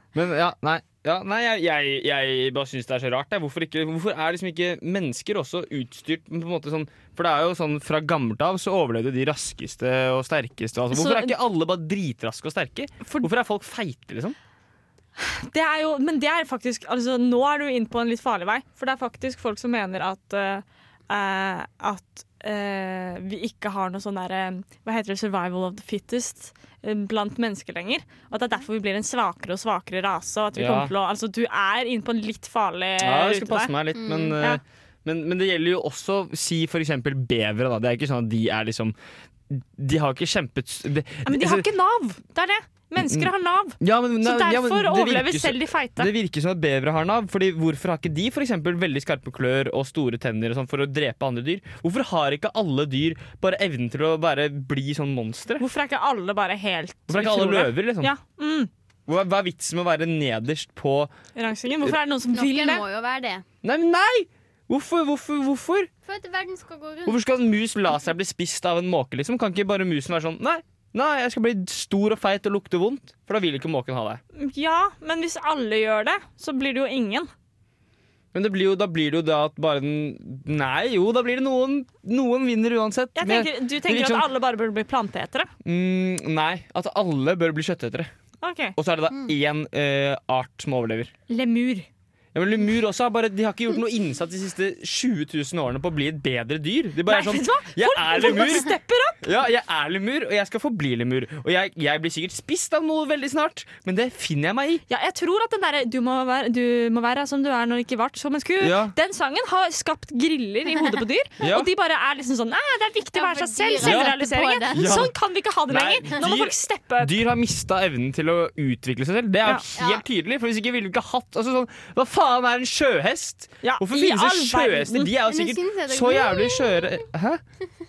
Men ja, nei. Ja, nei, jeg, jeg, jeg bare syns det er så rart. Jeg. Hvorfor, ikke, hvorfor er liksom ikke mennesker også utstyrt på en måte sånn For det er jo sånn fra gammelt av så overlevde de raskeste og sterkeste. Altså. Hvorfor Så- er ikke alle bare dritraske og sterke? For- Hvorfor er folk feite, liksom? Det er jo, men det er faktisk altså, Nå er du inne på en litt farlig vei, for det er faktisk folk som mener at eh, eh, At eh, vi ikke har noe sånn derre Hva heter det? Survival of the fittest eh, blant mennesker lenger. Og at det er derfor vi blir en svakere og svakere rase. Og at vi Ja. kommer til å, altså, du er inne på en litt farlig Ja, jeg rute skal Eh, der. passe Mm, meg litt, men, ja. eh, men, men det gjelder jo også si for eksempel bevere, da. Det er ikke sånn at de er liksom De har ikke kjempet s- det- Ja, men de har ikke Nav! Det er det. Mennesker har Nav. Ja, Så men- nei, Altså- ja, derfor men det virker overlever så- selv de feite. Det virker som at bevere har nav. Fordi Hvorfor har ikke de for eksempel, veldig skarpe klør og store tenner og sånn for å drepe andre dyr? Hvorfor har ikke alle dyr bare evnen til å bare bli sånn monstre? Hvorfor er ikke alle bare helt Hvorfor er ikke alle utrolige? løver? liksom? Ja, mm, Hva, hva er vitsen med å være nederst på Rangstigen. Hvorfor er det noen som vil Noen det? må jo være det. Nei, men nei! Hvorfor? Hvorfor? Hvorfor For at verden skal gå rundt. Hvorfor skal en mus la seg bli spist av en måke? liksom? Kan ikke bare musen være sånn Nei, nei, jeg skal bli stor og feit og lukte vondt. For da vil ikke måken ha deg. Ja, men hvis alle gjør det, så blir det jo ingen. Men det blir jo, da blir det jo da at bare den Nei, jo, da blir det noen Noen vinner uansett. Jeg Men- tenker, du det tenker virker som- at alle bare burde bli planteetere? mm, nei, at alle bør bli kjøttetere. OK. Og så er det da Mm. én eh, art som overlever. Lemur. Ja, men Lemur også har bare, de har ikke gjort noe innsats de siste 20 000 årene på å bli et bedre dyr. De bare Nei, er vet du sånn hva? Jeg er lemur. Folk stepper opp! Ja, jeg er lemur, og jeg skal forbli lemur. Og jeg, jeg blir sikkert spist av noe veldig snart, men det finner jeg meg i. Ja, jeg tror at den derre du, må være- 'Du må være som du er når du ikke vart som en ku', Ja. den sangen har skapt griller i hodet på dyr. Ja. Og de bare er liksom sånn 'Nei, det er viktig å Ja, være seg for selv'. dyr har Selvrealiseringen. sett på den. Ja. Sånn kan vi ikke ha det Nei, lenger. Nå må dyr- folk steppe opp. Dyr har mista evnen til å utvikle seg selv. Det er Ja. helt tydelig. For hvis ikke ville vi ikke hatt altså sånn, Hva faen er en sjøhest? Ja, Hvorfor i finnes det all sjøhester? verden. De er jo Men jeg synes det sikkert er- så jævlig skjøre Hæ? Hva er det